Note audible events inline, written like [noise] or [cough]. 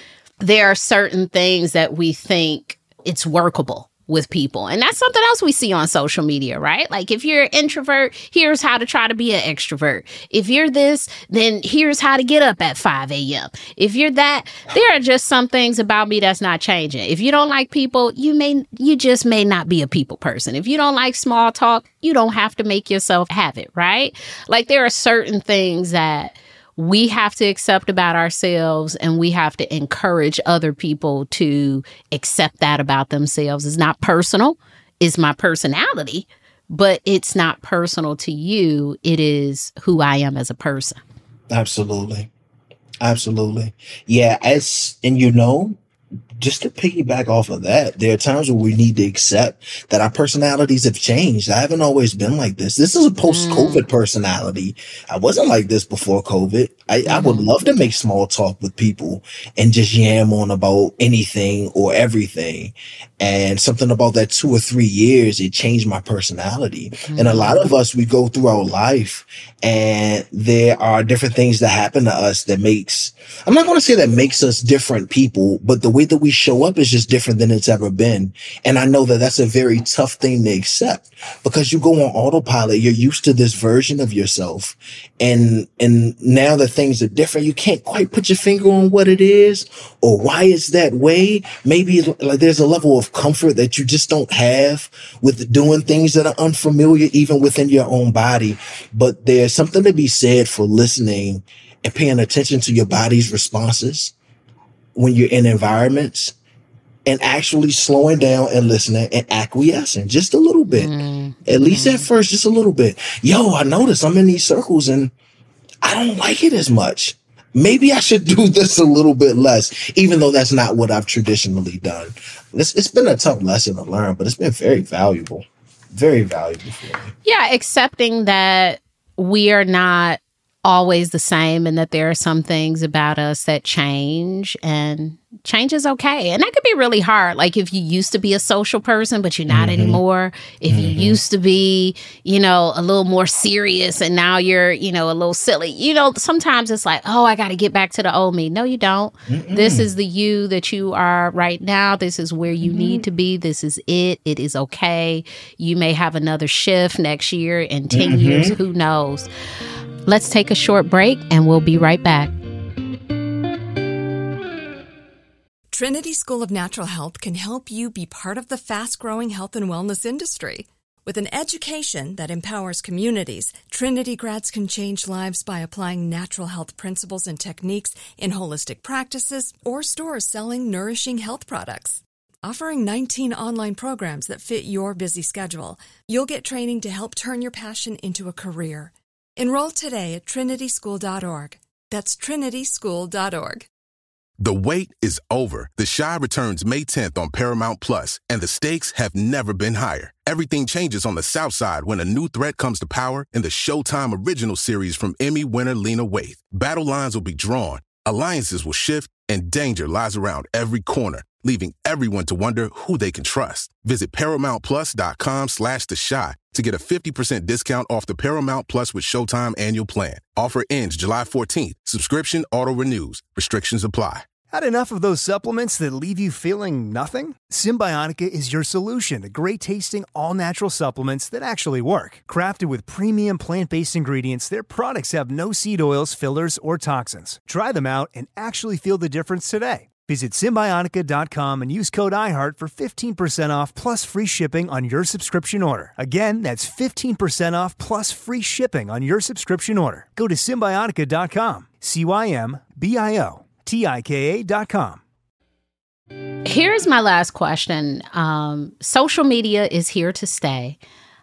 there are certain things that we think it's workable with people. And that's something else we see on social media, right? Like if you're an introvert, here's how to try to be an extrovert. If you're this, then here's how to get up at 5 a.m. If you're that, there are just some things about me that's not changing. If you don't like people, you may you just may not be a people person. If you don't like small talk, you don't have to make yourself have it, right? Like there are certain things that we have to accept about ourselves and we have to encourage other people to accept that about themselves. It's not personal, it's my personality, but it's not personal to you. It is who I am as a person. Absolutely. Absolutely. Yeah, as and you know, just to piggyback off of that, there are times where we need to accept that our personalities have changed. I haven't always been like this. This is a mm. post-COVID personality. I wasn't like this before COVID. I, I would mm-hmm. love to make small talk with people and just yam on about anything or everything. And something about that two or three years, it changed my personality. And a lot mm-hmm. of us, we go through our life and there are different things that happen to us that makes, I'm not going to say that makes us different people, but the way that we show up is just different than it's ever been. And I know that that's a very tough thing to accept because you go on autopilot. You're used to this version of yourself. And, and now that things are different, you can't quite put your finger on what it is or why it's that way. Maybe like there's a level of comfort that you just don't have with doing things that are unfamiliar, even within your own body. But there's something to be said for listening and paying attention to your body's responses when you're in environments and actually slowing down and listening and acquiescing just a little bit. Mm. At least mm. at first, just a little bit. Yo, I notice I'm in these circles and I don't like it as much. Maybe I should [laughs] do this a little bit less, even though that's not what I've traditionally done. It's, it's been a tough lesson to learn, but it's been very valuable. Very valuable for me. Yeah, accepting that we are not always the same and that there are some things about us that change and change is okay. And that could be really hard. Like if you used to be a social person, but you're not mm-hmm. anymore. If mm-hmm. you used to be, you know, a little more serious and now you're, you know, a little silly. You know, sometimes it's like, oh, I got to get back to the old me. No, you don't. Mm-mm. This is the you that you are right now. This is where you mm-hmm. need to be. This is it. It is okay. You may have another shift next year in 10 years. Mm-hmm. Who knows? Let's take a short break and we'll be right back. Trinity School of Natural Health can help you be part of the fast growing health and wellness industry. With an education that empowers communities, Trinity grads can change lives by applying natural health principles and techniques in holistic practices or stores selling nourishing health products. Offering 19 online programs that fit your busy schedule, you'll get training to help turn your passion into a career. Enroll today at trinityschool.org. That's trinityschool.org. The wait is over. The Chi returns May 10th on Paramount Plus, and the stakes have never been higher. Everything changes on the South Side when a new threat comes to power in the Showtime original series from Emmy winner Lena Waithe. Battle lines will be drawn, alliances will shift, and danger lies around every corner leaving everyone to wonder who they can trust. Visit ParamountPlus.com slash The Chi to get a 50% discount off the Paramount Plus with Showtime annual plan. Offer ends July 14th. Subscription auto-renews. Restrictions apply. Had enough of those supplements that leave you feeling nothing? Cymbiotika is your solution to great tasting, all natural supplements that actually work. Crafted with premium plant based ingredients, their products have no seed oils, fillers, or toxins. Try them out and actually feel the difference today. Visit Cymbiotika.com and use code IHEART for 15% off plus free shipping on your subscription order. Again, that's 15% off plus free shipping on your subscription order. Go to Cymbiotika.com, C Y M B I O T I K A.com. Here's my last question um, Social media is here to stay